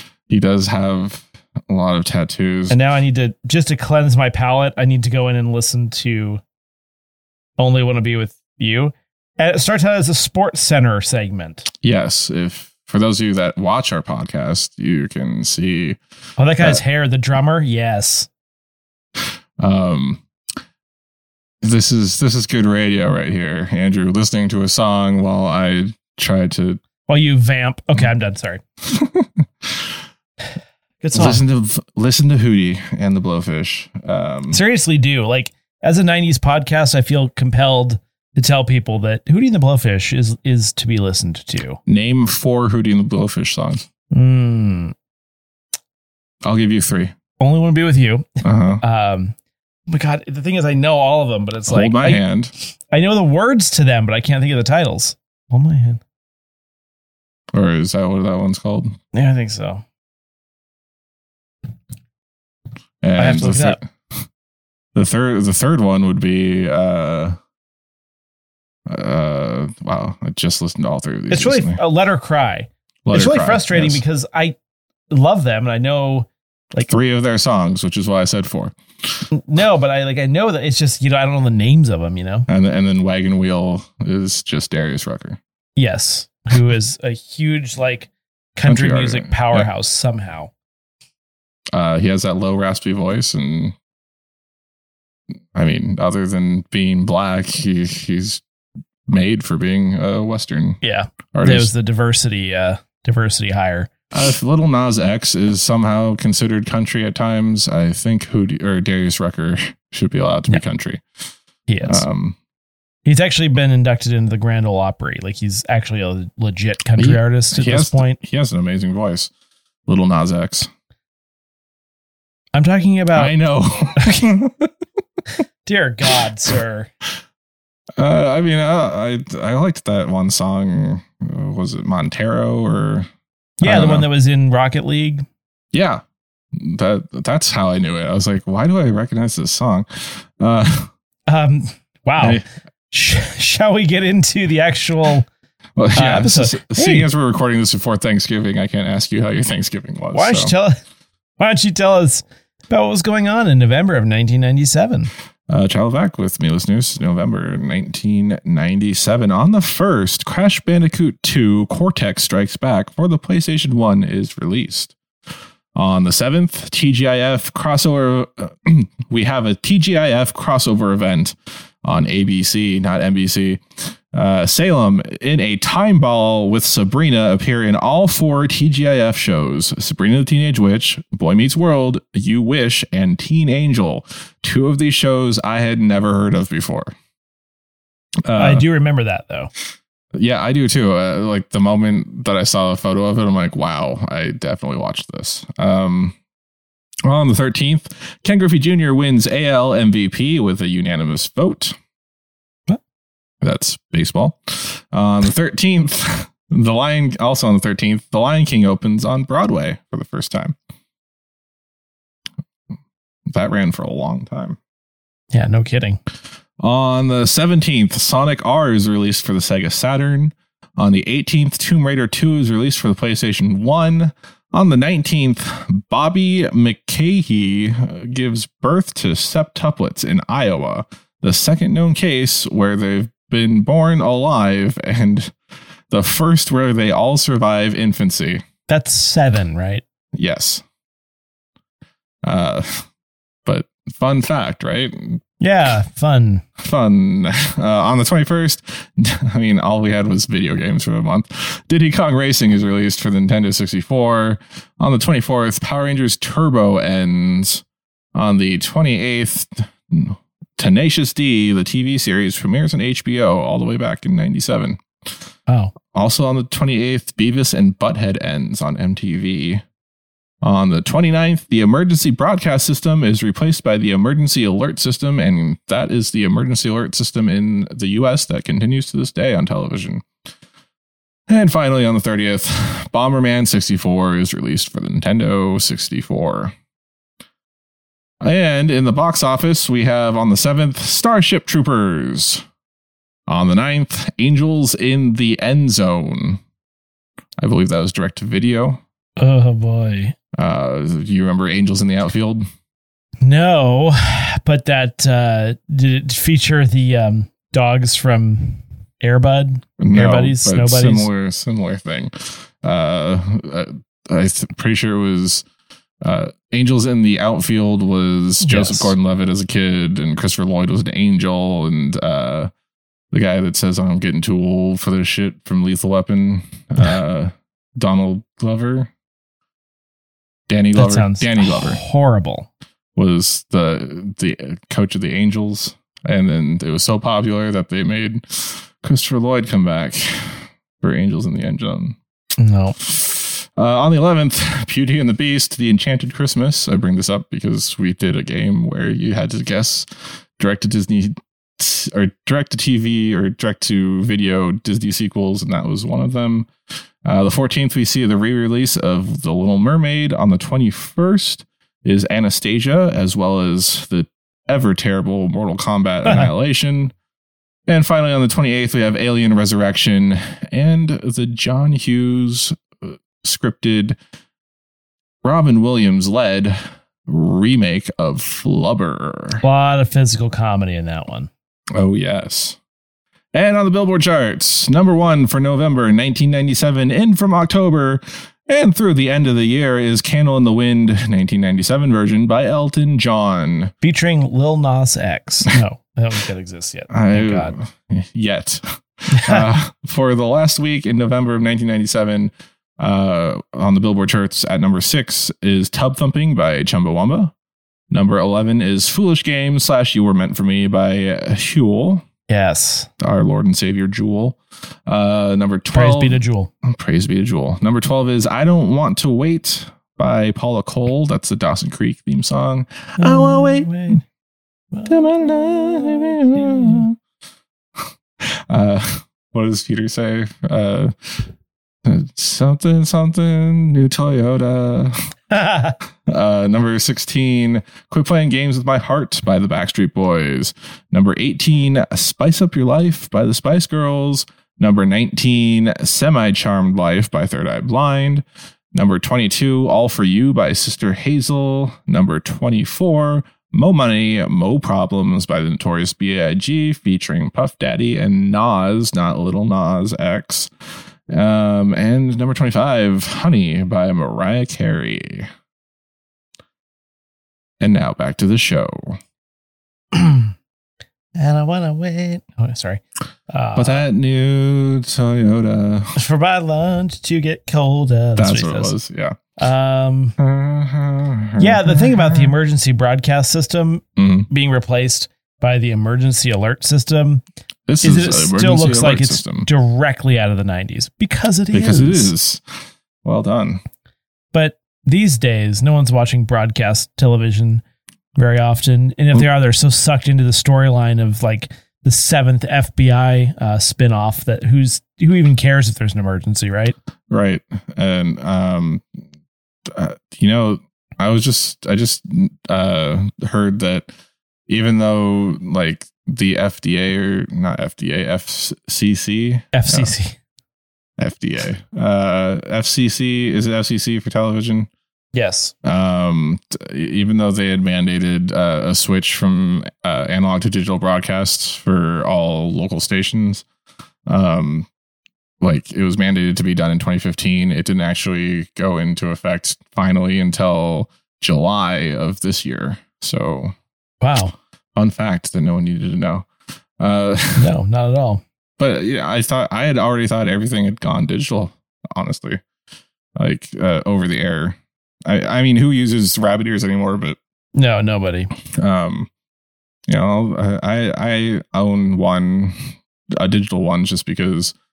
He does have a lot of tattoos. and now I need to just to cleanse my palate, I need to go in and listen to Only Want to Be with You. And it starts out as a sports center segment. yes, if for those of you that watch our podcast, you can see Oh, that guy's Uh, hair, the drummer, yes. um this is this is good radio right here. Andrew listening to a song while I try to Well, Oh, you vamp. Okay, I'm done. Sorry. Good song. listen to listen to Hootie and the Blowfish. Um seriously do like as a 90s podcast i feel compelled to tell people that hootie and the blowfish is is to be listened to name four Hootie and the Blowfish songs. mm. I'll give you three. only want to be with you Uh-huh. um oh my god the thing is i know all of them but it's Hold like my I, hand. I know the words to them but i can't think of the titles hold my hand Or is that what that one's called? yeah i think so And have to the, look it up. the third, the third one would be. uh uh wow i just listened to all three of these it's really recently. a letter cry Letter it's really Cry, frustrating yes. because i love them and i know like three of their songs which is why i said four no but i like i know that it's just you know i don't know the names of them you know and and then wagon wheel is just darius rucker Yes, who is a huge like country, Country artist, music yeah. powerhouse somehow. uh he has that low raspy voice and i mean other than being black he he's made for being a western Yeah, artist there was the diversity uh diversity hire. Uh, if Little Nas X is somehow considered country at times, I think Hootie or Darius Rucker should be allowed to Yeah. be country. He is. Um, he's actually been inducted into the Grand Ole Opry. Like he's actually a legit country He- artist at he this has- point. he has an amazing voice. Little Nas X. I'm talking about I know. Dear God, sir. Uh, I mean, I, I I liked that one song. Uh, Was it Montero or? I Yeah, don't the one know. that was in Rocket League. Yeah, that that's how I knew it. I was like, why do I recognize this song? Uh, Um, wow. I- Sh- shall we get into the actual? well, yeah. this is- episode. Seeing Uh, Hey. as we're recording this before Thanksgiving, I can't ask you how your Thanksgiving was. Why don't you so. tell? Why don't you tell us about what was going on in November of 1997? Uh, travel back with me, listeners, November 1997. On the first, Crash Bandicoot 2 Cortex Strikes Back for the PlayStation 1 is released. On the 7th, TGIF crossover. we have a TGIF crossover event on ABC, not NBC. Uh, Salem, in a time ball with Sabrina, appear in all four TGIF shows Sabrina the Teenage Witch, Boy Meets World, You Wish, and Teen Angel. Two of these shows I had never heard of before. Uh, I do remember that though. Yeah, I do too. Uh, like the moment that I saw a photo of it, I'm like, wow, I definitely watched this. Um, on the 13th, Ken Griffey Jr. wins AL MVP with a unanimous vote. What? That's baseball. On the 13th, the Lion, also on the 13th, The Lion King opens on Broadway for the first time. That ran for a long time. Yeah, no kidding. On the 17th, Sonic R is released for the Sega Saturn. On the 18th, Tomb Raider 2 is released for the PlayStation 1. On the 19th, Bobby McCahey uh, gives birth to septuplets in Iowa, the second known case where they've been born alive and the first where they all survive infancy. That's seven, right? Yes. Uh, but fun fact, right? Yeah, fun. fun. Uh, on the 21st, I mean, all we had was video games for a month. Diddy Kong Racing is released for the Nintendo 64. On the 24th, Power Rangers Turbo ends. On the 28th, Tenacious D, the TV series, premieres on HBO all the way back in 97. Oh, Also on the 28th, Beavis and Butthead ends on MTV. On the 29th, the emergency broadcast system is replaced by the emergency alert system, and that is the emergency alert system in the US that continues to this day on television. And finally, on the 30th, Bomberman 64 is released for the Nintendo 64. And in the box office, we have on the 7th, Starship Troopers. On the 9th, Angels in the End Zone. I believe that was direct to video. oh boy. Uh, do you remember Angels in the Outfield? No, but that uh, did it feature the um, dogs from Airbud? Air buddies, but snow buddies? Similar, similar thing. Uh, I'm pretty sure it was uh, Angels in the Outfield was Joseph Yes. Gordon-Levitt as a kid, and Christopher Lloyd was an angel, and uh, the guy that says I'm getting too old for this shit from Lethal Weapon, uh, Donald Glover, Danny Glover, That sounds Danny Glover horrible. was the the coach of the Angels, and then it was so popular that they made Christopher Lloyd come back for Angels in the End Zone. No. Uh, on the 11th, Beauty and the Beast, The Enchanted Christmas. I bring this up because we did a game where you had to guess direct to Disney or direct to TV or direct to video Disney sequels, and that was one of them. Uh, the 14th, we see the re release of The Little Mermaid. On the 21st is Anastasia, as well as the ever terrible Mortal Kombat Annihilation. And finally, on the 28th, we have Alien Resurrection and the John Hughes scripted Robin Williams led remake of Flubber. A lot of physical comedy in that one. Oh, yes. And on the Billboard charts, number one for November 1997, in from October and through the end of the year is Candle in the Wind 1997 version by Elton John. Featuring Lil Nas X. No, I don't think that exists yet. I- Thank God. Yet. uh, for the last week in November of 1997, uh, on the Billboard charts at number six is Tub Thumping by Chumbawamba. Number 11 is Foolish Game slash You Were Meant for Me by uh, Huel, Yes. our Lord and Savior Jewel. Uh, number 12. Praise be to Jewel. Praise be to Jewel. Number 12 is I Don't Want to Wait by Paula Cole. That's the Dawson Creek theme song. I Won't Wait. Uh, what does Peter say? Uh, something, something, new Toyota. Uh, number 16, Quit Playing Games with My Heart by the Backstreet Boys. Number 18, Spice Up Your Life by the Spice Girls. Number 19, Semi Charmed Life by Third Eye Blind. Number 22, All for You by Sister Hazel. Number 24, Mo Money, Mo Problems by the Notorious B.I.G. featuring Puff Daddy and Nas, not Little Nas X. Um, and number 25, Honey by Mariah Carey. And now back to the show. and I wanna wait. Oh, sorry. Uh, but that new Toyota. for my lunch to get colder. That's he what it says. was. Yeah. Um, yeah, the thing about the emergency broadcast system Mhm. being replaced by the emergency alert system This is, is, it an still emergency looks like alert it's system. directly out of the 90s because it is. because it is. Well done. But these days, no one's watching broadcast television very often. And if they are, they're so sucked into the storyline of like the seventh FBI uh, spinoff that who's who even cares if there's an emergency, right? Right. And um uh, you know, I was just I just uh heard that even though like the FDA or not FDA FCC FCC. FDA uh FCC is it FCC for television Yes. um t- even though they had mandated uh, a switch from uh, analog to digital broadcasts for all local stations um like it was mandated to be done in 2015 it didn't actually go into effect finally until july of this year so Wow. fun fact that no one needed to know uh No, not at all. but yeah i thought i had already thought everything had gone digital honestly like uh, over the air I, I mean who uses rabbit ears anymore but No, nobody. um you know i i own one a digital one just because